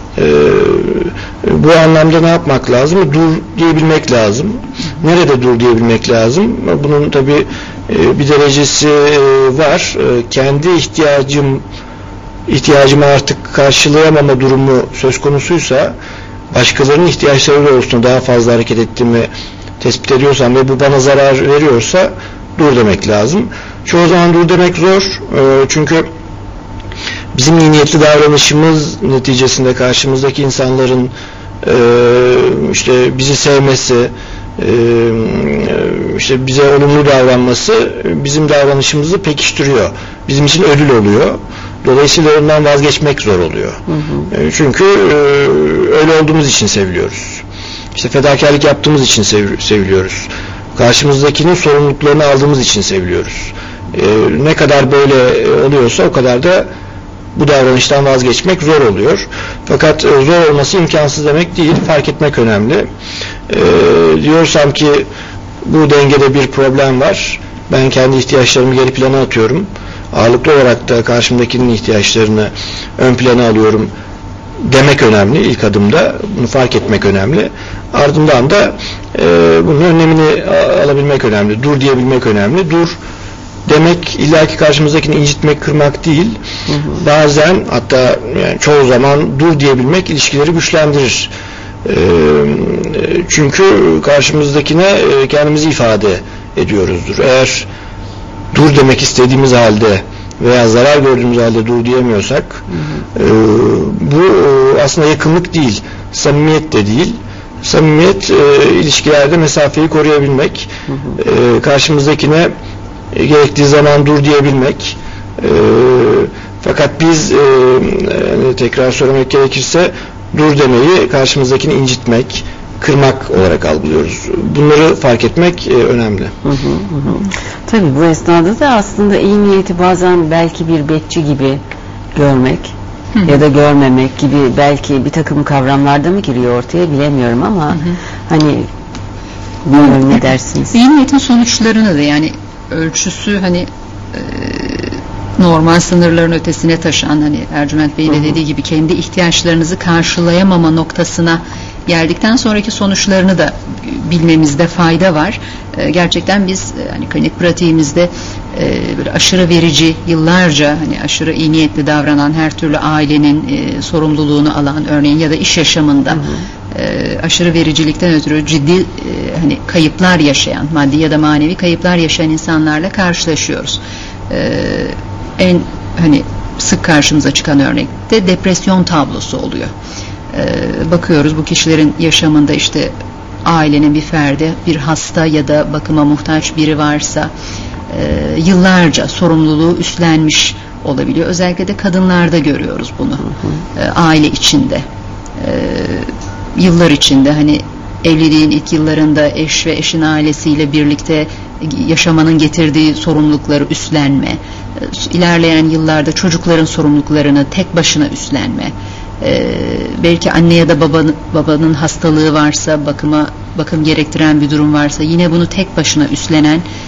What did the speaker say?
e, bu anlamda ne yapmak lazım? Dur diyebilmek lazım. Nerede dur diyebilmek lazım? Bunun tabi bir derecesi e, var. E, kendi ihtiyacım ihtiyacımı artık karşılayamama durumu söz konusuysa başkalarının ihtiyaçları doğrultusunda daha fazla hareket ettiğimi tespit ediyorsam ve bu bana zarar veriyorsa dur demek lazım. Çoğu zaman dur demek zor. E, çünkü bizim iyi niyetli davranışımız neticesinde karşımızdaki insanların e, işte bizi sevmesi, e, işte bize olumlu davranması bizim davranışımızı pekiştiriyor. Bizim için ödül oluyor. Dolayısıyla ondan vazgeçmek zor oluyor. Hı hı. E, çünkü e, öyle olduğumuz için seviliyoruz. İşte fedakarlık yaptığımız için sev, seviliyoruz. Karşımızdakinin sorumluluklarını aldığımız için seviliyoruz. E, ne kadar böyle oluyorsa o kadar da bu davranıştan vazgeçmek zor oluyor. Fakat e, zor olması imkansız demek değil. Fark etmek önemli. E, diyorsam ki bu dengede bir problem var. Ben kendi ihtiyaçlarımı geri plana atıyorum. Ağırlıklı olarak da karşımdakinin ihtiyaçlarını ön plana alıyorum demek önemli ilk adımda. Bunu fark etmek önemli. Ardından da e, bunun önlemini alabilmek önemli. Dur diyebilmek önemli. Dur demek illaki karşımızdakini incitmek, kırmak değil. Hı hı. Bazen hatta yani çoğu zaman dur diyebilmek ilişkileri güçlendirir. E, çünkü karşımızdakine e, kendimizi ifade ediyoruzdur. Eğer dur demek istediğimiz halde veya zarar gördüğümüz halde dur diyemiyorsak hı hı. E, bu e, aslında yakınlık değil, samimiyet de değil. Samimiyet e, ilişkilerde mesafeyi koruyabilmek, hı hı. E, karşımızdakine e, gerektiği zaman dur diyebilmek. E, fakat biz e, e, tekrar söylemek gerekirse dur demeyi karşımızdakini incitmek, kırmak olarak algılıyoruz. Bunları fark etmek e, önemli. Hı hı hı. Tabii bu esnada da aslında iyi niyeti bazen belki bir bekçi gibi görmek hı hı. ya da görmemek gibi belki bir takım kavramlarda mı giriyor ortaya bilemiyorum ama hı hı. hani bilmiyorum ne dersiniz? İyi niyetin sonuçlarını da yani ölçüsü hani e, normal sınırların ötesine taşan hani Ercüment Bey'in de dediği gibi kendi ihtiyaçlarınızı karşılayamama noktasına geldikten sonraki sonuçlarını da bilmemizde fayda var. E, gerçekten biz e, hani klinik pratiğimizde e, böyle aşırı verici yıllarca hani aşırı iyi niyetli davranan her türlü ailenin e, sorumluluğunu alan örneğin ya da iş yaşamında e, aşırı vericilikten ötürü ciddi e, hani kayıplar yaşayan maddi ya da manevi kayıplar yaşayan insanlarla karşılaşıyoruz. E, en hani sık karşımıza çıkan örnekte depresyon tablosu oluyor. E, bakıyoruz bu kişilerin yaşamında işte ailenin bir ferdi, bir hasta ya da bakıma muhtaç biri varsa e, yıllarca sorumluluğu üstlenmiş olabiliyor. Özellikle de kadınlarda görüyoruz bunu. E, aile içinde. E, yıllar içinde hani evliliğin ilk yıllarında eş ve eşin ailesiyle birlikte yaşamanın getirdiği sorumlulukları üstlenme, ilerleyen yıllarda çocukların sorumluluklarını tek başına üstlenme, e, belki anne ya da babanın, babanın hastalığı varsa, bakıma bakım gerektiren bir durum varsa yine bunu tek başına üstlenen